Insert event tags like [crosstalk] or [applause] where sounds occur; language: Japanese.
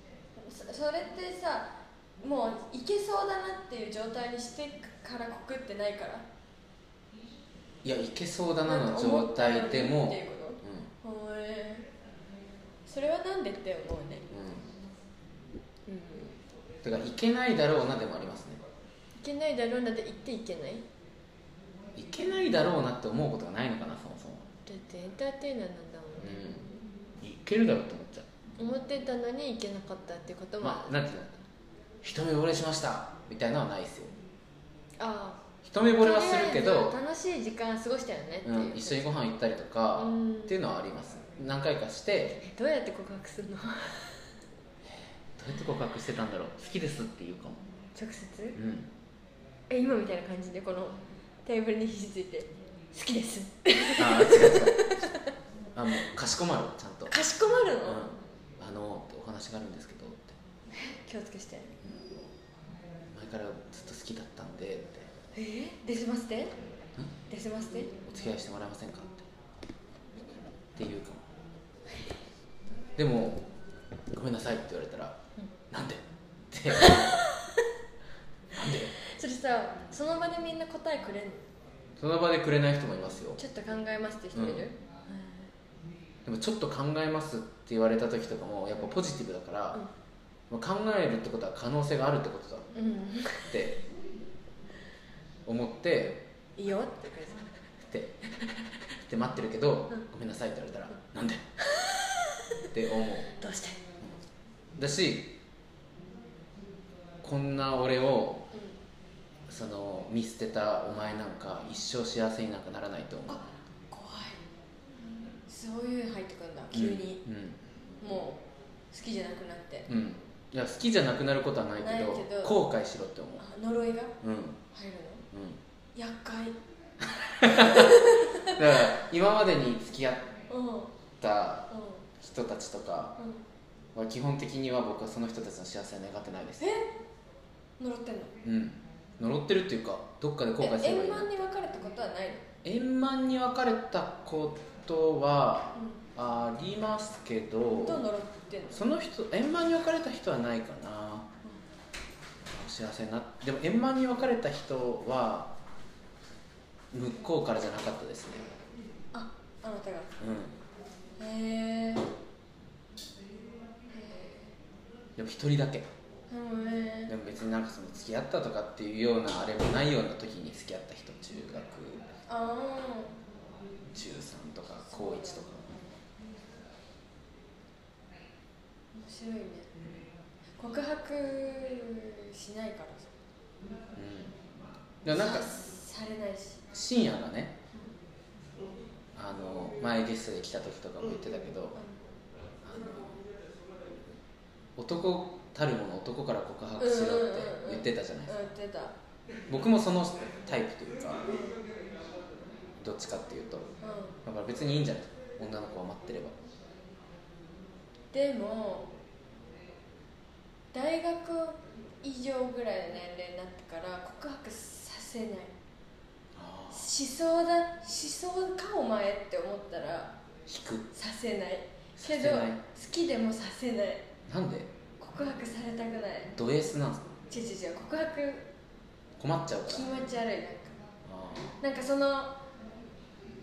そそれってさもういけそうだなっていう状態にしてから告ってないからいやいけそうだななんかの思状ったより態でっもていうことほえそれはなんでって思うねううんうんいんてかいけないだろうなでもありますねけないだろうなって言っていけないいけないだろうなって思うことがないのかなそもそもだってエンターテイナーなんだもんね、うんいけるだろうと思っちゃう思ってたのに行けなかったってこともまあある、なんていうの一目惚れしましたみたいなのはないですよあ一目あ惚れはするけどとりあえず楽しい時間過ごしたよねっていうう、ん、一緒にご飯行ったりとかうんっていうのはあります何回かしてどうやって告白するのどうやって告白してたんだろう好きですっていうかも直接うんえ今みたいな感じでこのテーブルに肘ついて「好きです」ああ違う違うあもうかしこまるちゃんとかしこまるうんの、あのお話があるんですけどって気をつけして前からずっと好きだったんでってえー、デスマステデスマステお付き合いしてもらえませんかってっていうかもでもごめんなさいって言われたら、なんでってなんでそれさその場でみんな答えくれんのその場でくれない人もいますよちょっと考えますって人いる、うんでもちょっと考えますって言われた時とかもやっぱポジティブだから、うんまあ、考えるってことは可能性があるってことだっうんて思っていいよって感じってって待ってるけど、ごめんなさいって言われたら、なんでって思うどうしてだしこんな俺をうんその見捨てたお前なんか一生幸せになんかならないと思うあ怖いそういう入ってくんだ急に、うんもう好きじゃなくなってうん、うんいや好きじゃなくなることはないけどないけど後悔しろって思あ呪いがう [laughs] うんうん入るの厄介だから今までに付き合っうんうんうんた人たちとかは基本的には僕はその人たちの幸せは願ってないですえ呪ってんのうん呪ってるっていうかどっかで後悔すえれば円いい満に別れたことはないの円満に別れたことはありますけうどんと呪ってんのその人円満に別れた人はないかな幸せになでも円満に別れた人は向こうからじゃなかったですねああなたがうんへえでも一人だけうんねでも別になんかその付き合ったとかっていうようなあれもないような時に付き合った人中学あ中3とか高1とかー面白いね告白しないからさうんでもなんかされないし深夜がねあの前ゲストで来た時とかも言ってたけど、あの男たるもの男から告白しろって言ってたじゃないですか、うん言ってた僕もそのタイプというかどっちかっていうとうだから別にいいんじゃない女の子は待ってればんでも大学以上ぐらいの年齢になってから告白させないしそうだしそうかお前って思ったら引くさせないさけせどな好いきでもさせないなんで告白されたくないド S なんすか違う違う違う告白困っちゃうから気持ち悪いなんかあなんかその